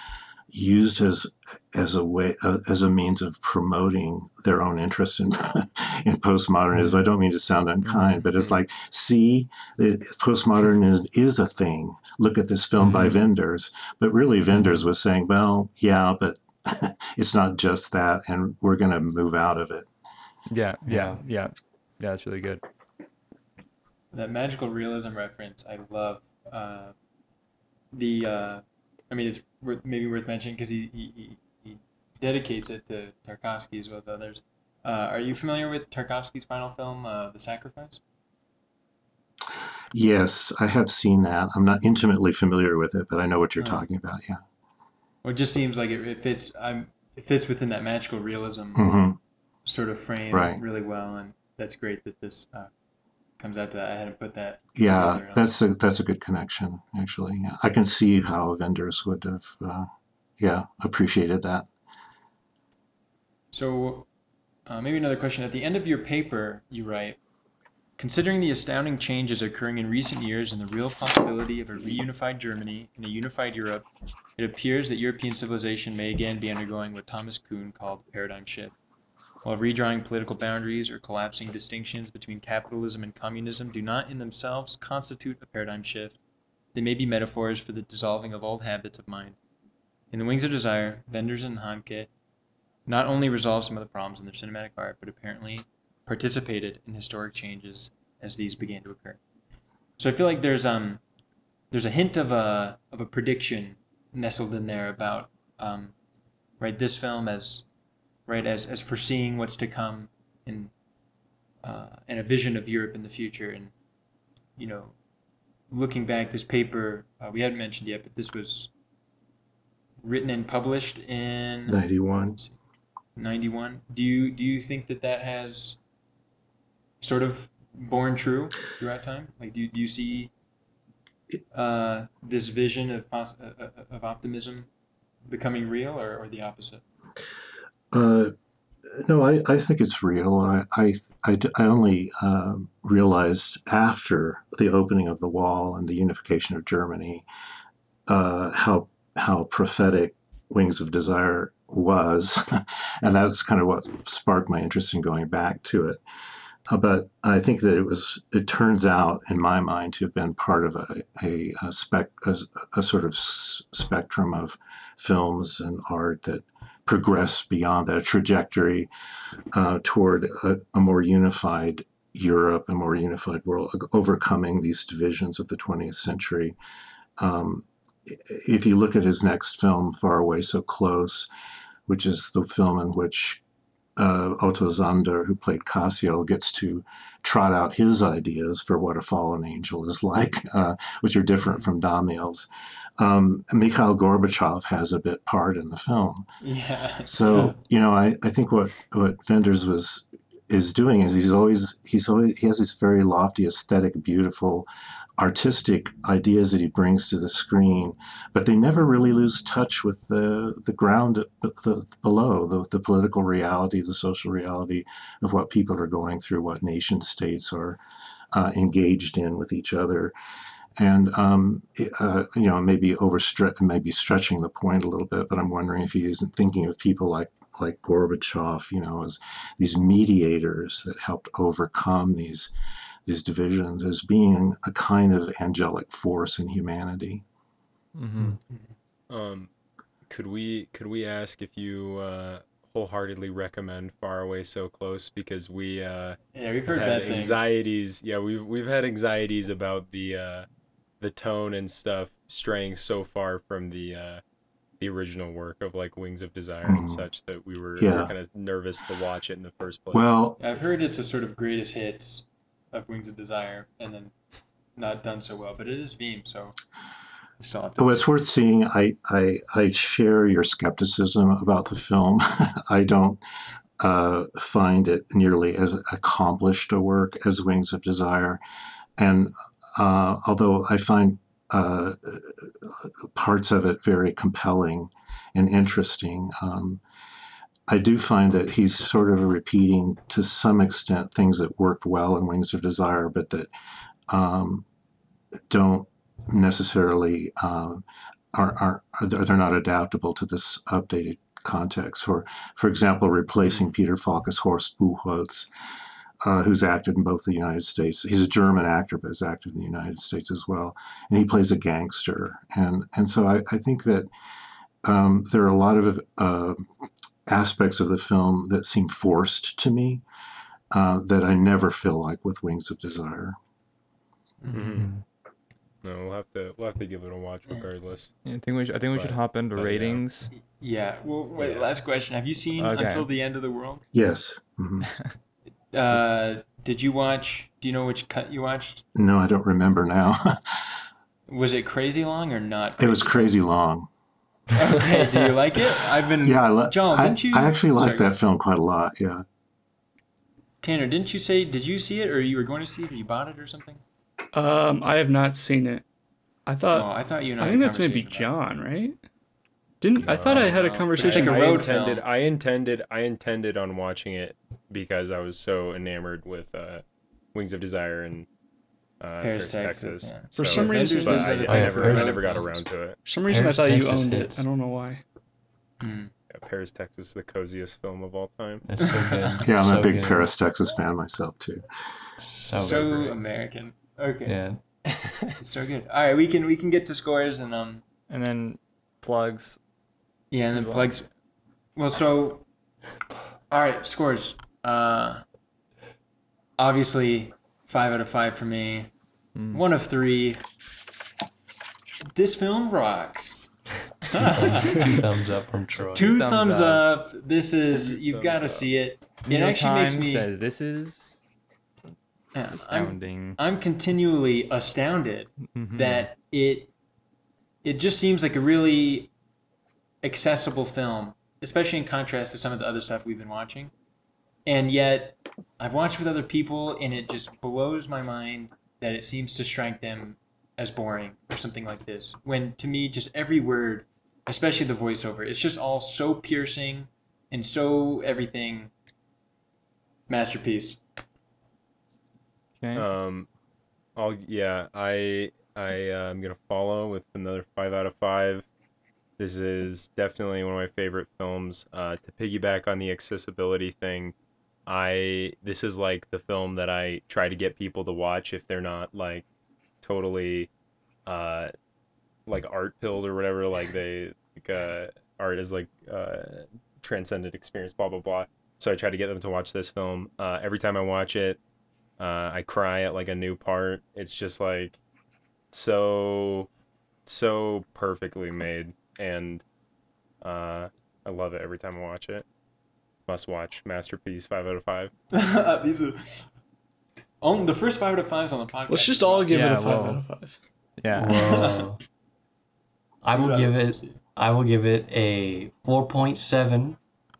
used as as a way uh, as a means of promoting their own interest in in postmodernism. I don't mean to sound unkind, but it's like, see, the- postmodernism is a thing. Look at this film by Mhm. Wenders, but really Wenders was saying, well, yeah, but it's not just that, and we're going to move out of it. yeah, yeah, Yeah. yeah, yeah. That's really good. That magical realism reference, I love. Uh, the, uh, I mean, it's worth, maybe worth mentioning because he, he, he, he dedicates it to Tarkovsky as well as others. Uh, are you familiar with Tarkovsky's final film, uh, The Sacrifice? Yes, I have seen that. I'm not intimately familiar with it, but I know what you're Oh. talking about. Yeah. Well, it just seems like it, it fits. I'm it fits within that magical realism hmm sort of frame Right. really well, and that's great that this uh, comes out to that. I hadn't put that. Yeah, that's a that's a good connection. Actually, yeah. I can see how Wenders would have, uh, yeah, appreciated that. So, uh, maybe another question. At the end of your paper, you write, considering the astounding changes occurring in recent years and the real possibility of a reunified Germany and a unified Europe, it appears that European civilization may again be undergoing what Thomas Kuhn called a paradigm shift. While redrawing political boundaries or collapsing distinctions between capitalism and communism do not in themselves constitute a paradigm shift, they may be metaphors for the dissolving of old habits of mind. In The Wings of Desire, Wenders and Handke not only resolved some of the problems in their cinematic art, but apparently participated in historic changes as these began to occur. So I feel like there's um there's a hint of a of a prediction nestled in there about um, right this film as right as as foreseeing what's to come in uh, and a vision of Europe in the future and you know looking back this paper uh, we hadn't mentioned yet but this was written and published in 91. 91. Do you do you think that that has sort of borne true throughout time? Like, do you, do you see uh, this vision of pos- uh, uh, of optimism becoming real, or, or the opposite? Uh, no, I, I think it's real. I I only um, realized after the opening of the wall and the unification of Germany uh, how how prophetic Wings of Desire was, and that's kind of what sparked my interest in going back to it. Uh, but I think that it was. It turns out, in my mind, to have been part of a a, a spec a, a sort of s- spectrum of films and art that progress beyond that trajectory uh, toward a, a more unified Europe, a more unified world, overcoming these divisions of the 20th century. Um, if you look at his next film, Far Away So Close, which is the film in which uh, Otto Sander, who played Cassio, gets to trot out his ideas for what a fallen angel is like, uh, which are different from Damiel's. Um, Mikhail Gorbachev has a bit part in the film. Yeah. So you know, I, I think what what Wenders was is doing is he's always he's always he has this very lofty, aesthetic, beautiful, artistic ideas that he brings to the screen, but they never really lose touch with the the ground the, below the the political reality, the social reality of what people are going through, what nation states are uh, engaged in with each other. And um, uh, you know maybe overstretch maybe stretching the point a little bit but i'm wondering if he isn't thinking of people like like gorbachev you know as these mediators that helped overcome these these divisions as being a kind of angelic force in humanity Mm-hmm. Um, could we could we ask if you uh, wholeheartedly recommend Far Away So Close because we uh, Yeah, we've heard had bad things. anxieties. Yeah, we've we've had anxieties about the uh, the tone and stuff straying so far from the uh, the original work of like Wings of Desire and Mhm. such that we were, Yeah. kind of nervous to watch it in the first place. well I've heard it's a sort of greatest hits of Wings of Desire, and then not done so well. But it is Wim, so still have to. Oh, it's worth seeing. I, I, I share your skepticism about the film. I don't uh, find it nearly as accomplished a work as Wings of Desire. And uh, although I find uh, parts of it very compelling and interesting, um, I do find that he's sort of repeating to some extent things that worked well in Wings of Desire, but that um, don't necessarily um, are, are are they're not adaptable to this updated context. For for example, replacing Peter Falk as Horst Buchholz, uh, who's acted in both the United States. He's a German actor, but has acted in the United States as well, and he plays a gangster. And and so I, I think that um, there are a lot of uh, aspects of the film that seem forced to me uh, that I never feel like with Wings of Desire. Mm-hmm. No, we'll have to we'll have to give it a watch regardless. Yeah, I think we should, I think we should hop into but, yeah. ratings. Yeah. Well, wait. Yeah. Last question. Have you seen Okay. Until the End of the World? Yes. hmm Uh, did you watch? Do you know which cut you watched? No, I don't remember now. Was it crazy long or not? it was crazy long. Okay. Do you like it? I've been. Yeah, I, li- John, I, didn't you? I actually like that film quite a lot. Yeah. Tanner, didn't you say? Did you see it, or you were going to see it, or you bought it, or something? Um, I have not seen it. I thought. oh, thought. I thought you. And I, I think that's maybe conversation about John, right? Didn't I thought I had a No, conversation? like a I road intended, film. I intended, I intended on watching it because I was so enamored with uh, Wings of Desire and uh, Paris, Paris, Texas, Texas. yeah. For some reason- but I, I never, I never got around to it. For some reason, Paris, I thought you owned hits. it. I don't know why. Hmm. Yeah, Paris, Texas, is the coziest film of all time. It's so good. Yeah, I'm so a big good. Paris, Texas fan myself too. So, So. American. Okay. yeah. so good. All right, we can we can get to scores and um And then plugs. yeah, and then well. plugs. Well, so all right, scores. Uh, obviously, five out of five for me. Mm. One of three. This film rocks. Two thumbs, two thumbs up from Troy. Two thumbs thumbs, up. up. This is Two you've got to see it. It York actually makes me. says this is yeah, I'm astounding. I'm continually astounded Mhm. that it it just seems like a really accessible film, especially in contrast to some of the other stuff we've been watching. And yet, I've watched with other people, and it just blows my mind that it seems to strike them as boring or something like this. When to me, just every word, especially the voiceover, it's just all so piercing and so everything. Masterpiece. Okay. Um, I'll yeah, I I uh, I'm gonna follow with another five out of five. This is definitely one of my favorite films. Uh, to piggyback on the accessibility thing, I this is like the film that I try to get people to watch if they're not like totally, uh, like art pilled or whatever. Like they like uh, art is like uh, transcendent experience. Blah blah blah. So I try to get them to watch this film. Uh, every time I watch it, uh, I cry at like a new part. It's just like so so perfectly made and uh I love it every time I watch it. Must watch masterpiece 5 out of 5. These are only the first five out of fives on the podcast. Let's just all give it a five well, out of five. yeah. I will give it. I will give it a 4.7,